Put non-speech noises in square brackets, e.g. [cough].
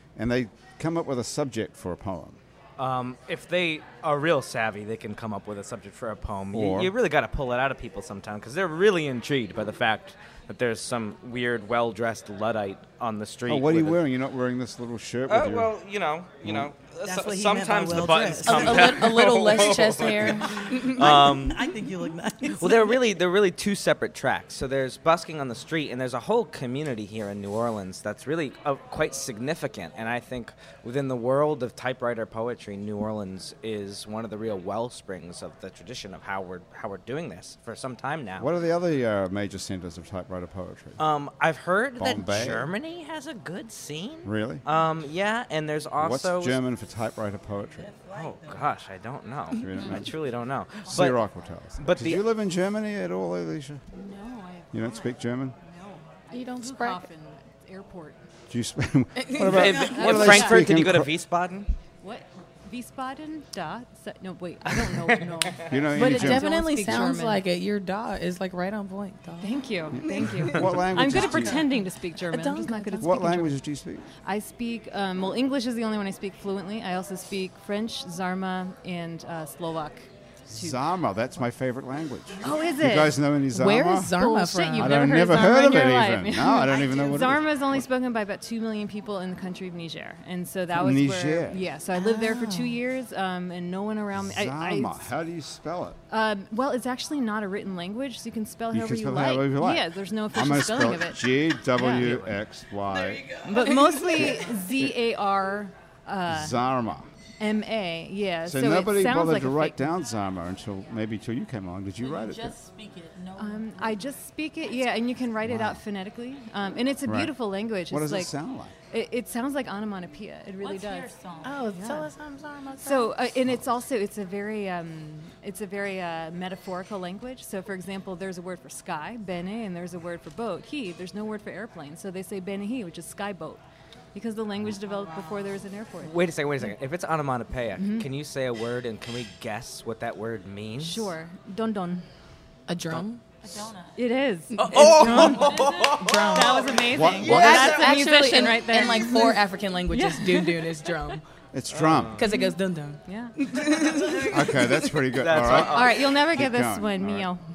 And they come up with a subject for a poem. Um, if they are real savvy, they can come up with a subject for a poem. You- Or- you, really got to pull it out of people sometimes because they're really intrigued by the fact that there's some weird, well-dressed luddite on the street. Oh, what are with you a- Mm. wearing? You're not wearing this little shirt with Oh your... well, you know, you know. That's so- what he meant by sometimes the buttons well-dressed. A, come a, down. lit- a little less chest hair. I think you look nice. Well, they're really they're really two separate tracks. So there's busking on the street, and there's a whole community here in New Orleans that's really uh, quite significant. And I think within the world of typewriter poetry, New Orleans is one of the real well springs of the tradition of how we're how we're doing this for some time now. What are the other uh, major centres of typewriter poetry? Um, I've heard Bombay? that Germany has a good scene. Really? Um, yeah, and there's What's also German for typewriter poetry? Oh gosh, I don't know. you don't I know? truly don't know. But- Ciroc will tell us. but Did the- you live in Germany at all, Alicia? No, I. You don't speak German? No. You don't speak. Airport. Do you speak... what about... what In- in do they Frankfurt, speak did in you go to Cro- Wiesbaden? What? Wiesbaden? Da? Se- no, wait. I don't know. No. [laughs] You know But any it German? definitely speak sounds German. like it. Your dot is like right on point. Dog. [laughs] Thank you. Thank you. What [laughs] I'm languages good at do you- pretending to speak German. I'm just not good at speaking What German. languages do you speak? I speak, um, well, English is the only one I speak fluently. I also speak French, Zarma, and uh, Slovak. too. Zama. That's my favorite language. oh, is You it? guys know any Zama? Where is Zarma Bullshit, from? you've I never don't heard never Zarma heard of in your it life. [laughs] even. No, I don't even know what it is. Zarma is only spoken by about 2 million people in the country of Niger. And so that was Niger. where. Yeah, so I lived there for two years, um, and no one around me. I, Zama. I, How do you spell it? um, well, it's actually not a written language, so you can spell you however can spell you it however you like. Yeah, there's no I'm official gonna spelling spell of it. G W X Y but mostly Z A R Zarma. M A. Yeah. So, So, nobody it sounds bothered like to a write fake- down Zarma until maybe till you came along. Did you write it? then? Just speak it. No. Um, I just speak it, yeah, and you can write it out phonetically, um, and it's a Right. beautiful language. What does it's like, it sound like? It, it sounds like onomatopoeia. It really What's does. your song? Oh, tell us I'm Zarma. So, uh, and it's also it's a very um, it's a very uh, metaphorical language. So, for example, there's a word for sky, bene, and there's a word for boat, he. There's no word for airplane, so they say benehi, which is sky boat, because the language developed before there was an airport. Wait a second, wait a Mm. second. If it's onomatopoeia, Mm-hmm. can you say a word and can we guess what that word means? Sure, don don. a drum. A donut. It is. Oh, that was amazing. What- what is- That's a musician in, right there. in like four African languages, dun dun is [laughs] drum It's [laughs] drum. because it goes dun dun. yeah. okay, that's pretty good. That's All right. All right, you'll never Keep get this going. one, All right. meow.